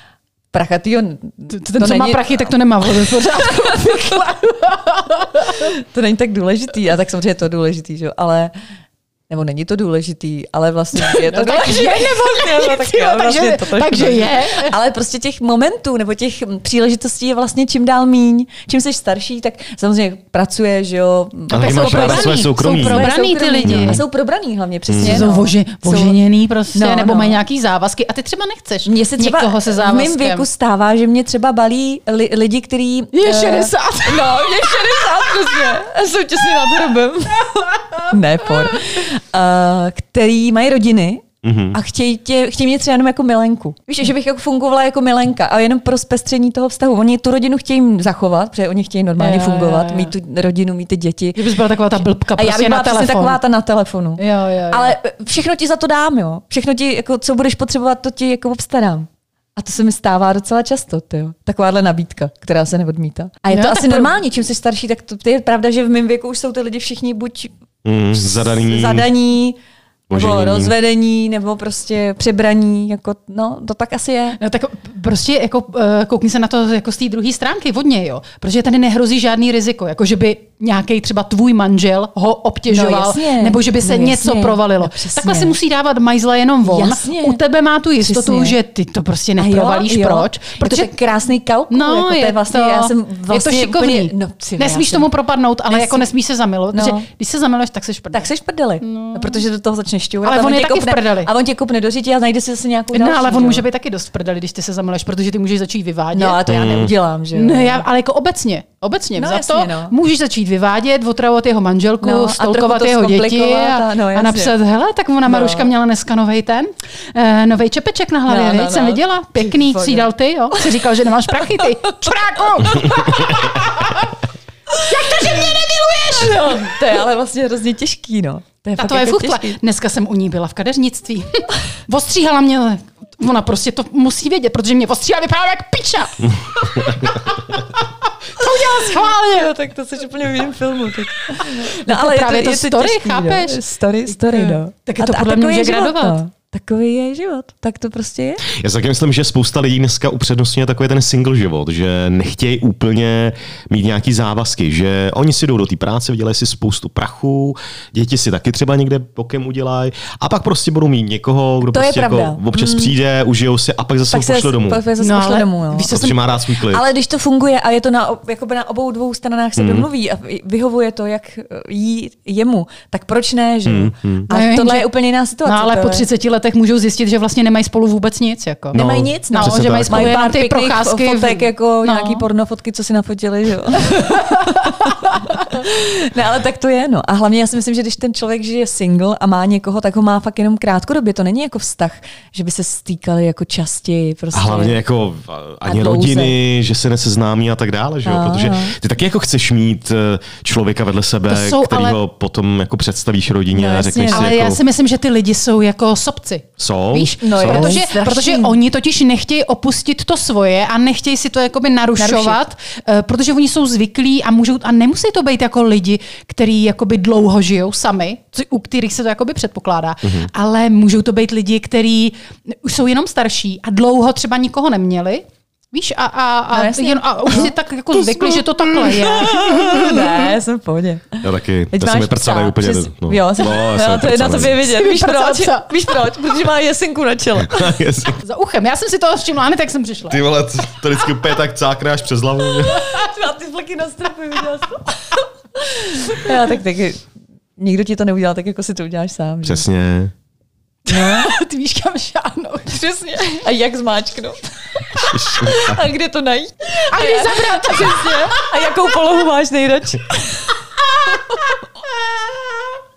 Prachatýho, Ten, to, co má není, prachy, tak to nemá v hlavě v pořádku. to není tak důležitý. A tak samozřejmě je to důležitý, že jo, ale nebo není to důležitý, ale vlastně je to No, tak důležitý. je, nebo- Jo, tak jo, Jo, vlastně takže- to trošku takže není. je. Ale prostě těch momentů nebo těch mm, příležitostí je vlastně čím dál míň. Čím jsi starší, tak samozřejmě pracuje, že jo. A taky jsou máš ráda probraný, své jsou soukromí. probraný. Probraný ty lidi. A jsou probraný hlavně, přesně. Jsou no. voži, voženěný prostě, No, no, nebo no. no. mají nějaký závazky a ty třeba nechceš Mně se třeba někoho se v závazkem. mém věku stává, že mě třeba balí li, lidi, kteří... je 60. No, je 60 přesně. Jsou těsně nad hrobem. ne, por. Uh, který mají rodiny Mm-hmm. A chtějí, tě, chtějí mě třeba jenom jako milenku. Víš, že bych jako fungovala jako milenka a jenom pro zpestření toho vztahu. Oni tu rodinu chtějí zachovat, protože oni chtějí normálně Jo, jo, fungovat, jo. mít tu rodinu, mít ty děti. Že bys byla taková ta blbka A já prostě bych na byla přesně telefon. taková ta na telefonu. Jo, jo, jo. Ale všechno ti za to dám, jo. Všechno ti, jako, co budeš potřebovat, to ti jako obstarám. A to se mi stává docela často, ty jo. Takováhle nabídka, která se neodmítá. A je No, to tak asi pro- normální, čím jsi starší, tak to, to je pravda, že v mém věku už jsou ty lidi všichni buď Mm, zadaný. zadaní, nebo Oženění. rozvedení, nebo prostě přebraní, jako, no, to tak asi je. No tak prostě jako eh, koukni se na to jako z té druhé stránky od něj, jo. Protože tady nehrozí žádný riziko, jako že by nějaký třeba tvůj manžel ho obtěžoval, No jasně, nebo že by no se jasně, něco provalilo. no přesně. Takhle si musí dávat majzla jenom on. Jasně. U tebe má tu jistotu, Přesně. že ty to prostě A jo, neprovalíš. jo. Proč? Protože Protože je to tak krásný kalkul. No, jako to je, je vlastně, to, já jsem vlastně je to šikovný. Úplně, no, ty, Nesmíš já jsem- tomu propadnout, ale Nesmí- jako nesmíš se zamilovat, No. no. protože když se zamiluješ, tak seš prdel. Tak seš v prdeli, no. protože do toho začneš šťourat. Ale a on je tě taky v kopne- prdeli. A on tě kopne do řítí a najde si zase nějakou další. no, ale že on jo? může být taky dost v prdeli, když ty se zamiluješ, protože ty můžeš začít vyvádět. No, ale to já neudělám, že jo. Ne, já, ale jako obecně. Obecně No, no, za jasně, to no. no. můžeš začít vyvádět, otravovat jeho manželku, No, a no, trochu stolkovat to jeho děti zkomplikovat a, a- no, jasně. a napsat, hele, tak ona Maruška No. měla dneska novej ten, eh, novej čepeček na hlavě, No, no, no, no, jsem no. viděla, Ty pěkný, vole. si dal ty, jo? Jsi říkal, že nemáš prachy, ty. Čuráku! No, to je ale vlastně hrozně těžký, no. To je Ta fakt tvoje jako fuchtla. těžký. Dneska jsem u ní byla v kadeřnictví. Ostříhala mě, ona prostě to musí vědět, protože mě ostříhala vypadala jak piča. to udělala schválně. Jo, tak to jsi úplně v jiném filmu. Teď. No, ale právě to story, chápeš? No. Story, story, no. Tak je A to ta- a podle mě takový je může život, gradovat. no. Takový je život. Tak to prostě je. Já si taky myslím, že spousta lidí dneska upřednostňuje takový ten single život, že nechtějí úplně mít nějaký závazky, že oni si jdou do té práce, vydělají si spoustu prachu, děti si taky třeba někde bokem udělají a pak prostě budou mít někoho, kdo To je prostě jako pravda. Hmm. občas přijde, užijou si a pak zase Pak ho pošle domů. Pak se zase pošle domů, no. jo. víš, co Protože jsem, má rád svůj klid. Ale když to funguje a je to na, jakoby na obou dvou stranách Hmm. se domluví a vyhovuje to, jak eh, jí jemu, tak proč ne, že? Mm, mm. A Hmm, Ne, tohle jenže- No, je úplně jiná situace. no ale to po je- 30 letech můžou zjistit, že vlastně nemají spolu vůbec nic. Jako. No, Nemají nic, no. No, přesně že mají tak, spolu Mají jenom pár ty pěkných procházky. v- fotek, jako no. no. nějaký pornofotky, co si nafotili, že jo. ne, ale tak to je, no. A hlavně já si myslím, že když ten člověk žije single a má někoho, tak ho má fakt jenom krátkodobě. To není jako vztah, že by se stýkali jako častěji. A Prostě. no. hlavně jako a- ani A dlouze. rodiny, že se neseznámí a tak dále, že jo? No, Protože no. ty taky jako chceš mít eh, člověka vedle sebe, To jsou který ale- ho potom jako představíš rodině No, a jasně. řekneš si Ale jako... já si myslím, že ty lidi jsou jako sobci. Jsou? Víš? No, jsou? jo. Protože, strašný. protože oni totiž nechtějí opustit to svoje a nechtějí si to jakoby narušovat, eh, protože oni jsou zvyklí a můžou a nemusí to být jako lidi, kteří jakoby dlouho žijou sami, co, u kterých se to jakoby předpokládá, Mhm. mm-hmm. ale můžou to být lidi, kteří už jsou jenom starší a dlouho třeba nikoho neměli. Víš, a, a, No, a, jasně. jen, a už si tak jako zvykli, že to takhle je. ne, já jsem v pohodě. Já taky. Teď já máš jsem vyprcanej psa, úplně. přes- No. Jo, jsem, no, já no, to je na tobě vidět. Víš vyprcala proč? psa. Víš proč? Protože má jesenku na čele. Jestli- Za uchem. Já jsem si to všimla, hned jak jsem přišla. Ty vole, to vždycky úplně tak cákne až přes hlavu. Má ty fleky na stropu, viděla jsi to? Já tak taky. Nikdo ti to neudělal, tak jako si to uděláš sám. Že? Přesně. Ty víš, kam šáhnout. Přesně. A jak zmáčknout? A kde to najít? A kdy zabrat? Přesně. A jakou polohu máš nejradši?